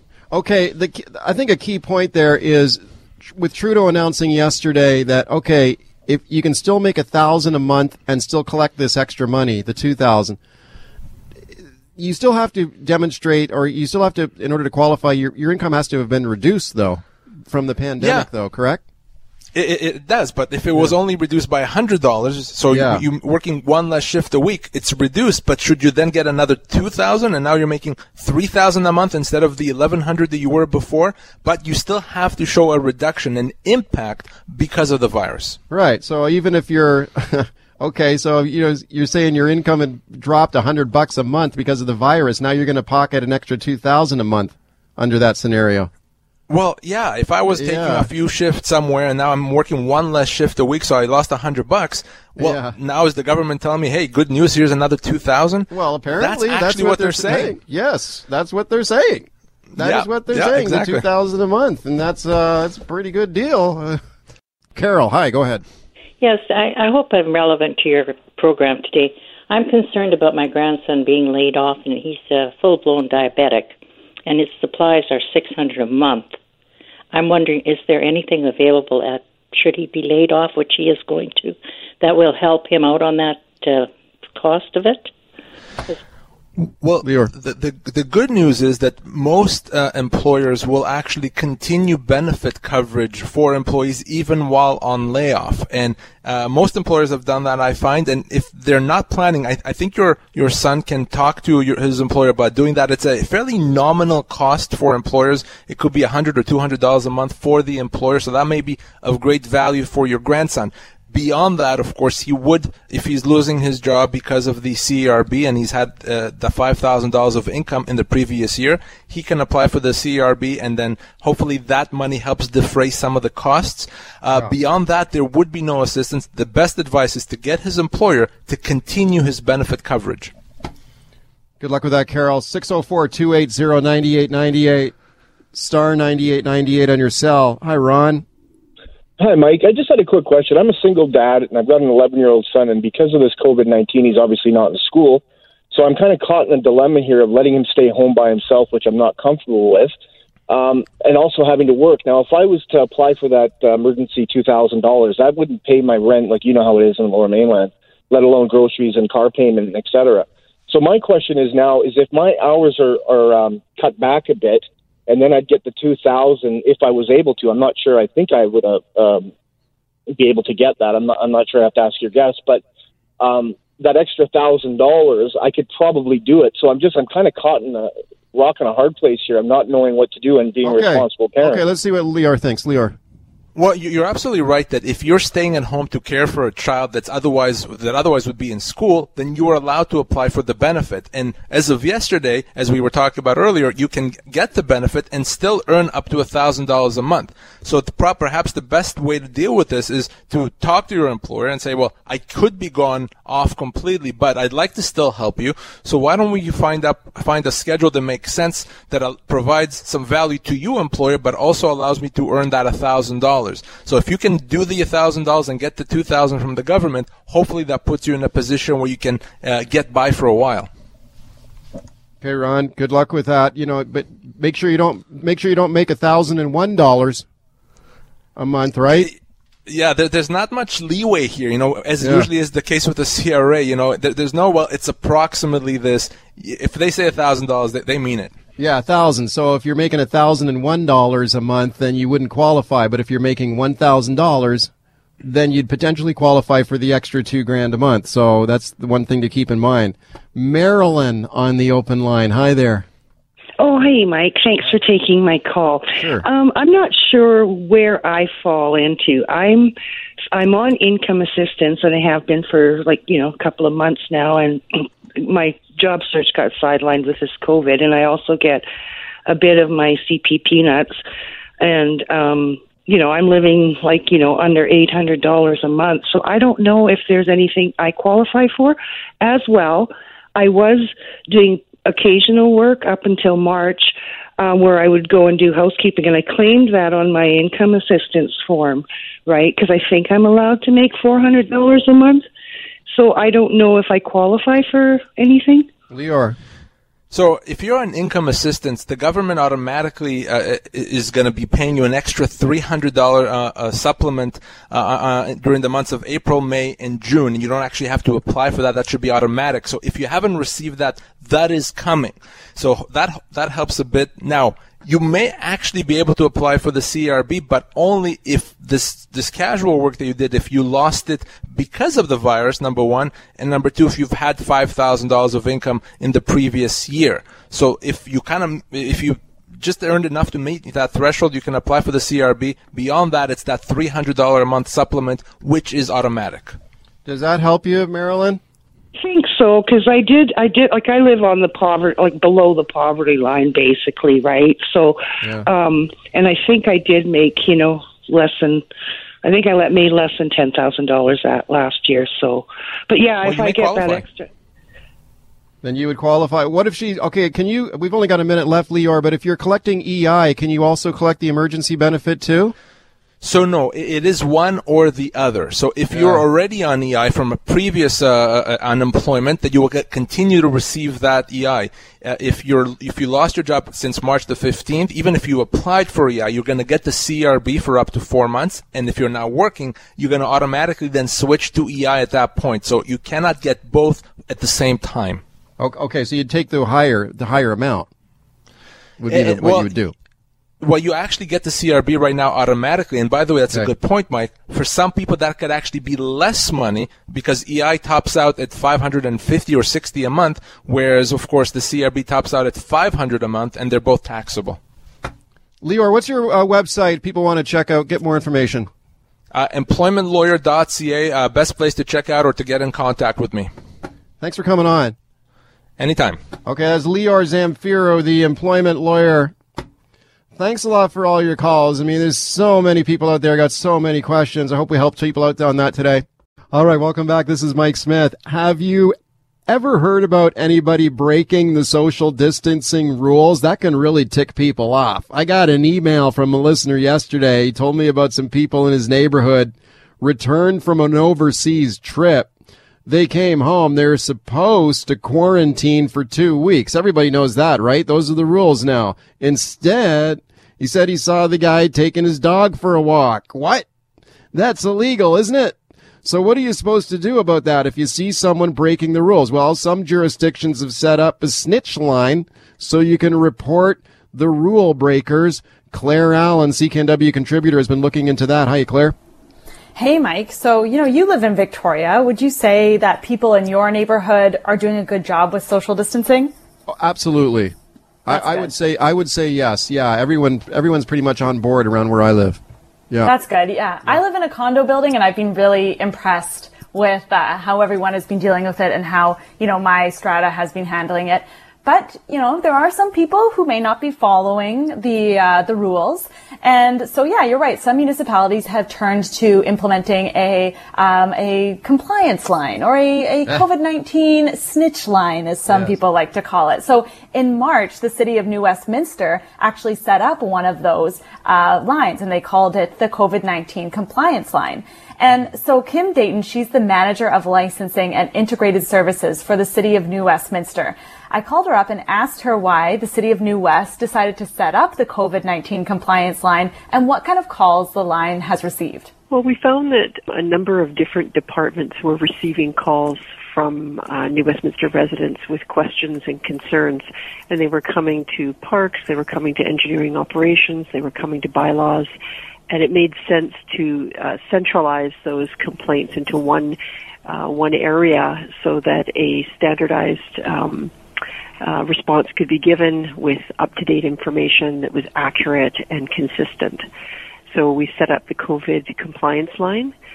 Okay, the, I think a key point there is with Trudeau announcing yesterday that okay, if you can still make a thousand a month and still collect this extra money, the two thousand, you still have to demonstrate, or you still have to, in order to qualify, your your income has to have been reduced though from the pandemic, Yeah. though, correct? It, it, does, but if it was only reduced by hundred dollars, so Yeah. you, you working one less shift a week, it's reduced. But should you then get another two thousand, and now you're making three thousand a month instead of the eleven hundred that you were before? But you still have to show a reduction, an impact because of the virus. Right. So even if you're okay, so you know you're saying your income had dropped a hundred bucks a month because of the virus. Now you're going to pocket an extra two thousand a month under that scenario. Well, yeah. If I was taking Yeah. a few shifts somewhere and now I'm working one less shift a week, so I lost a hundred bucks. Well, Yeah. now is the government telling me, "Hey, good news. Here's another two thousand? Well, apparently that's that's, actually what, they're saying. Yes, that's what they're saying. That is Yeah, what they're yeah, saying. exactly. The two thousand a month, and that's uh, that's a pretty good deal. Uh, Carol, hi, go ahead. Yes, I, I hope I'm relevant to your program today. I'm concerned about my grandson being laid off, and he's a full blown diabetic, and his supplies are 600 a month. I'm wondering, is there anything available at, should he be laid off, which he is going to, that will help him out on that uh, cost of it? Well, the, the the good news is that most uh, employers will actually continue benefit coverage for employees even while on layoff, and uh, most employers have done that. I find, and if they're not planning, I, I think your your son can talk to your, his employer about doing that. It's a fairly nominal cost for employers. It could be a hundred or two hundred dollars a month for the employer, so that may be of great value for your grandson. Beyond that, of course, he would, if he's losing his job because of the CERB and he's had uh, the $5,000 of income in the previous year, he can apply for the CERB and then hopefully that money helps defray some of the costs. Uh, Beyond that, there would be no assistance. The best advice is to get his employer to continue his benefit coverage. Good luck with that, Carol. 604 280 9898, star 9898 on your cell. Hi, Ron. Hi, Mike. I just had a quick question. I'm a single dad, and I've got an 11 year old son, and because of this COVID 19, he's obviously not in school. So I'm kind of caught in a dilemma here of letting him stay home by himself, which I'm not comfortable with, um, and also having to work. Now, if I was to apply for that uh, emergency $2,000, that wouldn't pay my rent, like you know how it is in the lower mainland, let alone groceries and car payment, et cetera. So my question is now: is if my hours are, are um, cut back a bit, and then I'd get the two thousand if I was able to. I'm not sure. I think I would uh, um, be able to get that. I'm not. I'm not sure. I have to ask your guest, but um, that extra thousand dollars, I could probably do it. So I'm just. I'm kind of caught in a rock and a hard place here. I'm not knowing what to do and being a Okay. responsible parent. Okay, let's see what Lior thinks. Lior. Well, you- you're absolutely right that if you're staying at home to care for a child that's otherwise that otherwise would be in school, then you are allowed to apply for the benefit. And as of yesterday, as we were talking about earlier, you can get the benefit and still earn up to thousand dollars a month. So perhaps the best way to deal with this is to talk to your employer and say, "Well, I could be gone off completely, but I'd like to still help you. So why don't we find up find a schedule that makes sense that uh, provides some value to you, employer, but also allows me to earn that thousand dollars. So if you can do the thousand dollars and get the two thousand from the government, hopefully that puts you in a position where you can uh, get by for a while. Okay, Ron. Good luck with that. You know, but make sure you don't make sure you don't make a thousand and one dollars a month, right? Yeah, there, there's not much leeway here, you know, as Yeah. usually is the case with the CRA. You know, there, there's no well, it's approximately this. If they say a thousand dollars, they they mean it. Yeah, a thousand. So if you're making a thousand and one dollars a month, then you wouldn't qualify. But if you're making one thousand dollars, then you'd potentially qualify for the extra two grand a month. So that's the one thing to keep in mind. Marilyn on the open line. Hi there. Oh, hey, Mike. Thanks for taking my call. Sure. Um, I'm not sure where I fall into. I'm I'm on income assistance, and I have been for like you know a couple of months now. And my job search got sidelined with this COVID, and I also get a bit of my CP peanuts, and um, you know I'm living like you know under eight hundred dollars a month. So I don't know if there's anything I qualify for. As well, I was doing occasional work up until March, uh, where I would go and do housekeeping, and I claimed that on my income assistance form, right? Because I think I'm allowed to make four hundred dollars a month. So I don't know if I qualify for anything. Lior. So if you're on income assistance, the government automatically uh, is going to be paying you an extra three hundred dollar uh, uh, supplement uh, uh, during the months of April, May, and June, and you don't actually have to apply for that. That should be automatic. So if you haven't received that, that is coming. So that that helps a bit. Now you may actually be able to apply for the CRB, but only if this this casual work that you did, if you lost it because of the virus, number one, and number two, if you've had five thousand dollars of income in the previous year. So if you kind of if you just earned enough to meet that threshold, you can apply for the CRB. Beyond that, it's that three hundred dollar a month supplement, which is automatic. Does that help you, Marilyn? Think so because I did. I did like I live on the poverty, like below the poverty line, basically, right? So, Yeah. um, and I think I did make you know less than. I think I let made less than ten thousand dollars that last year. So, but yeah, Well, if I get qualify. that extra, Then you would qualify. What if she? Okay, can you? We've only got a minute left, Lior. But if you're collecting EI, can you also collect the emergency benefit too? So no, it is one or the other. So if you're already on EI from a previous uh, uh, unemployment, that you will get, continue to receive that EI. Uh, if you're if you lost your job since March the 15th, even if you applied for EI, you're going to get the CRB for up to four months. And if you're not working, you're going to automatically then switch to EI at that point. So you cannot get both at the same time. Okay, so you'd take the higher the higher amount. Would be Eh, the, what well, you would do. Well, you actually get the CRB right now automatically. And by the way, that's a good point, Mike. For some people, that could actually be less money because EI tops out at 550 or 60 a month, whereas, of course, the CRB tops out at 500 a month, and they're both taxable. Lior, what's your uh, website? People want to check out, get more information. Uh, employmentlawyer.ca, uh, best place to check out or to get in contact with me. Thanks for coming on. Anytime. Okay, that's Lior Samfiru, the employment lawyer. Thanks a lot for all your calls. I mean, there's so many people out there got so many questions. I hope we helped people out on that today. All right, welcome back. This is Mike Smith. Have you ever heard about anybody breaking the social distancing rules? That can really tick people off. I got an email from a listener yesterday. He told me about some people in his neighborhood returned from an overseas trip they came home. They're supposed to quarantine for two weeks. Everybody knows that, right? Those are the rules now. Instead, he said he saw the guy taking his dog for a walk. What? That's illegal, isn't it? So what are you supposed to do about that if you see someone breaking the rules? Well, some jurisdictions have set up a snitch line so you can report the rule breakers. Claire Allen, CKNW contributor, has been looking into that. Hi, Claire. Hey, Mike. So, you know, you live in Victoria. Would you say that people in your neighborhood are doing a good job with social distancing? Oh, absolutely. I, I would say I would say yes. Yeah, everyone everyone's pretty much on board around where I live. Yeah. That's good. Yeah. I live in a condo building and I've been really impressed with uh, how everyone has been dealing with it and how, you know, my strata has been handling it. But, you know, there are some people who may not be following the, uh, the rules. And so, yeah, you're right. Some municipalities have turned to implementing a, um, a compliance line or a, a Eh. COVID-19 snitch line, as some Yes. people like to call it. So in March, the city of New Westminster actually set up one of those uh, lines, and they called it the COVID-19 compliance line. And so Kim Deighton, she's the manager of licensing and integrated services for the city of New Westminster. I called her up and asked her why the city of New West decided to set up the COVID-19 compliance line and what kind of calls the line has received. Well, we found that a number of different departments were receiving calls from uh, New Westminster residents with questions and concerns, and they were coming to parks, they were coming to engineering operations, they were coming to bylaws, and it made sense to uh, centralize those complaints into one uh, one area so that a standardized um, uh, response could be given with up to date information that was accurate and consistent. So we set up the COVID compliance line,